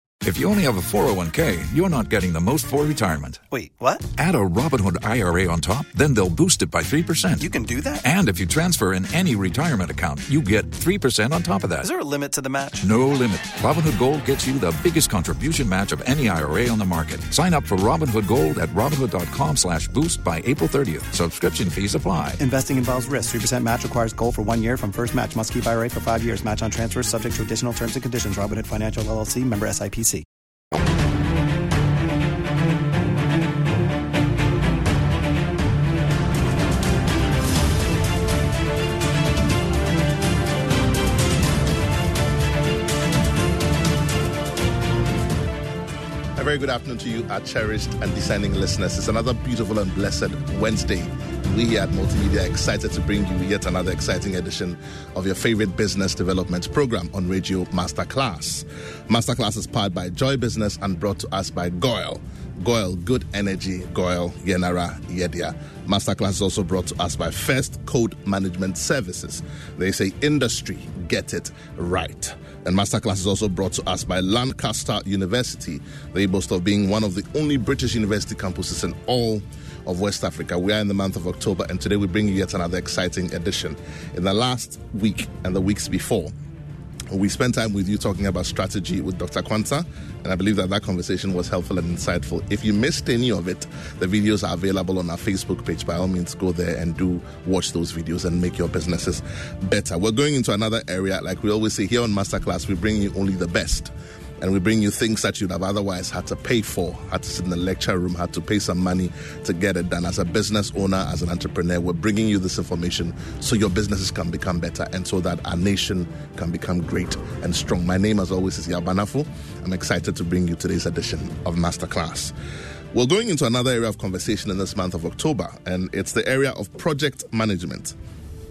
If you only have a 401k, you're not getting the most for retirement. Wait, what? Add a Robinhood IRA on top, then they'll boost it by 3%. You can do that? And if you transfer in any retirement account, you get 3% on top of that. Is there a limit to the match? No limit. Robinhood Gold gets you the biggest contribution match of any IRA on the market. Sign up for Robinhood Gold at Robinhood.com slash boost by April 30th. Subscription fees apply. Investing involves risk. 3% match requires gold for one year from first match. Must keep IRA for five years. Match on transfers subject to additional terms and conditions. Robinhood Financial LLC member SIPC. A very good afternoon to you, our cherished and discerning listeners. It's another beautiful and blessed Wednesday. We here at Multimedia excited to bring you yet another exciting edition of your favorite business development program on Radio Masterclass. Masterclass is powered by Joy Business and brought to us by GOIL. GOIL, good energy, GOIL, Yenara, Yedia. Masterclass is also brought to us by First Code Management Services. They say industry, get it right. And Masterclass is also brought to us by Lancaster University. They boast of being one of the only British university campuses in all of West Africa. We are in the month of October, and today we bring you yet another exciting edition. In the last week and the weeks before, we spent time with you talking about strategy with Dr. Quanta, and I believe that that conversation was helpful and insightful. If you missed any of it, the videos are available on our Facebook page. By all means, go there and do watch those videos and make your businesses better. We're going into another area, like we always say here on Masterclass, we bring you only the best. And we bring you things that you'd have otherwise had to pay for, had to sit in the lecture room, had to pay some money to get it done. As a business owner, as an entrepreneur, we're bringing you this information so your businesses can become better and so that our nation can become great and strong. My name, as always, is Yabanafu. I'm excited to bring you today's edition of Masterclass. We're going into another area of conversation in this month of October, and it's the area of project management